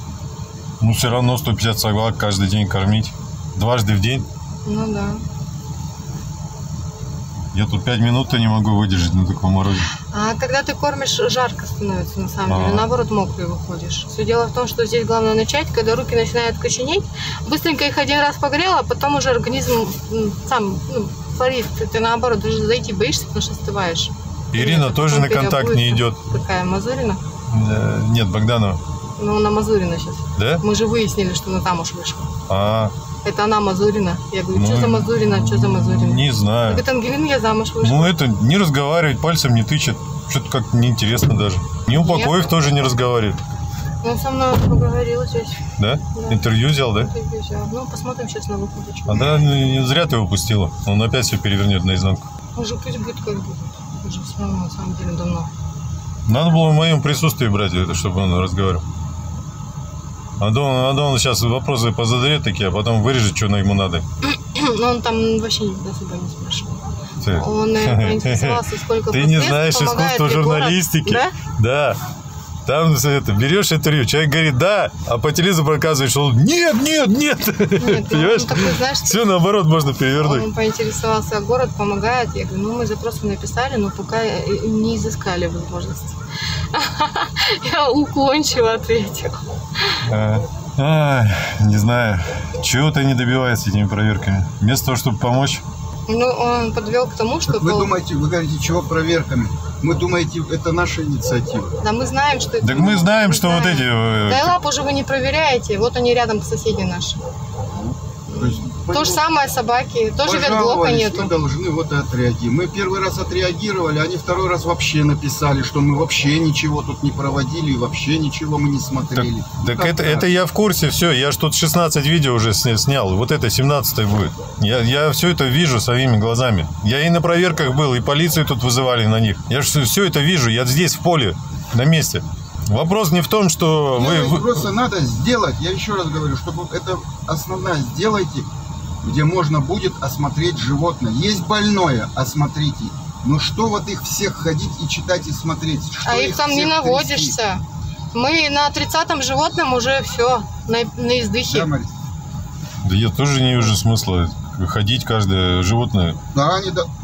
Ну, все равно 150 собак каждый день кормить. Дважды в день. Ну да. Я тут 5 минут-то не могу выдержать на таком морозе. А когда ты кормишь, жарко становится на самом деле. Ага. Наоборот, мокрый выходишь. Все дело в том, что здесь главное начать, когда руки начинают коченеть. Быстренько их один раз погрел, а потом уже организм сам ну, творит. Ты, наоборот даже зайти боишься, потому что остываешь. Ирина тоже на контакт не идет. Какая, Мазурина? Э, Нет, Богданова. Ну, она Мазурина сейчас. Да? Мы же выяснили, что она замуж вышла. А, Это она Мазурина. Я говорю, что Ну, за Мазурина, что за Мазурина? не знаю. Говорит, Ангелина, я замуж вышла. Ну, это не разговаривать, пальцем не тычет. Что-то как-то неинтересно даже. Не упокоив Нет. тоже не разговаривает. Он со мной поговорил здесь. Да? Да. Интервью взял, да? Интервью взял. Ну, посмотрим сейчас на что А да, ну, не зря ты его пустила. Он опять все перевернет наизнанку. Уже пусть будет как будет. Уже все равно, на самом деле, давно. Надо было в моем присутствии брать это, чтобы он разговаривал. А то, он- а то он сейчас вопросы позадает такие, а потом вырежет, что ему надо. Но он там вообще никогда себя не спрашивал. Ты, Он поинтересовался, сколько Ты не знаешь искусство город. журналистики. Да? Да. Там это, берешь интервью, человек говорит да, а по телевизору показывает, что он нет, нет, нет. Нет, ну, Понимаешь? он такой, знаешь, Все наоборот можно перевернуть. Он поинтересовался, а город помогает. Я говорю, ну мы запросы написали, но пока не изыскали возможности. Я уклончиво ответила. А, не знаю, чего ты не добивается этими проверками. Вместо того, чтобы помочь, Ну, он подвел к тому, что... Так вы пол- думаете, вы говорите, чего проверками? Мы думаете, это наша инициатива? Да мы знаем, что... это- Так мы знаем, что вот эти... э, Да и лап уже вы не проверяете. Вот они рядом, соседи наши. То же самое собаки. Тоже ветблока нету. мы должны вот отреагировать. Мы первый раз отреагировали, они второй раз вообще написали, что мы вообще ничего тут не проводили, вообще ничего мы не смотрели. Ну, Так это, так? это я в курсе, все, я ж тут 16 видео уже сня- снял, вот это 17 будет. Я, я все это вижу своими глазами. Я и на проверках был, и полицию тут вызывали на них. Я же все это вижу, я здесь в поле, на месте. Вопрос не в том, что вы... Делать вы- Просто надо сделать, я еще раз говорю, чтобы это основное сделайте, где можно будет осмотреть животное. Есть больное, осмотрите. Ну что вот их всех ходить и читать и смотреть? Что А их там не наводишься. Мы на 30-м животном уже все, на, на издыхе. Да я тоже не вижу смысла ходить каждое животное. Да, они да,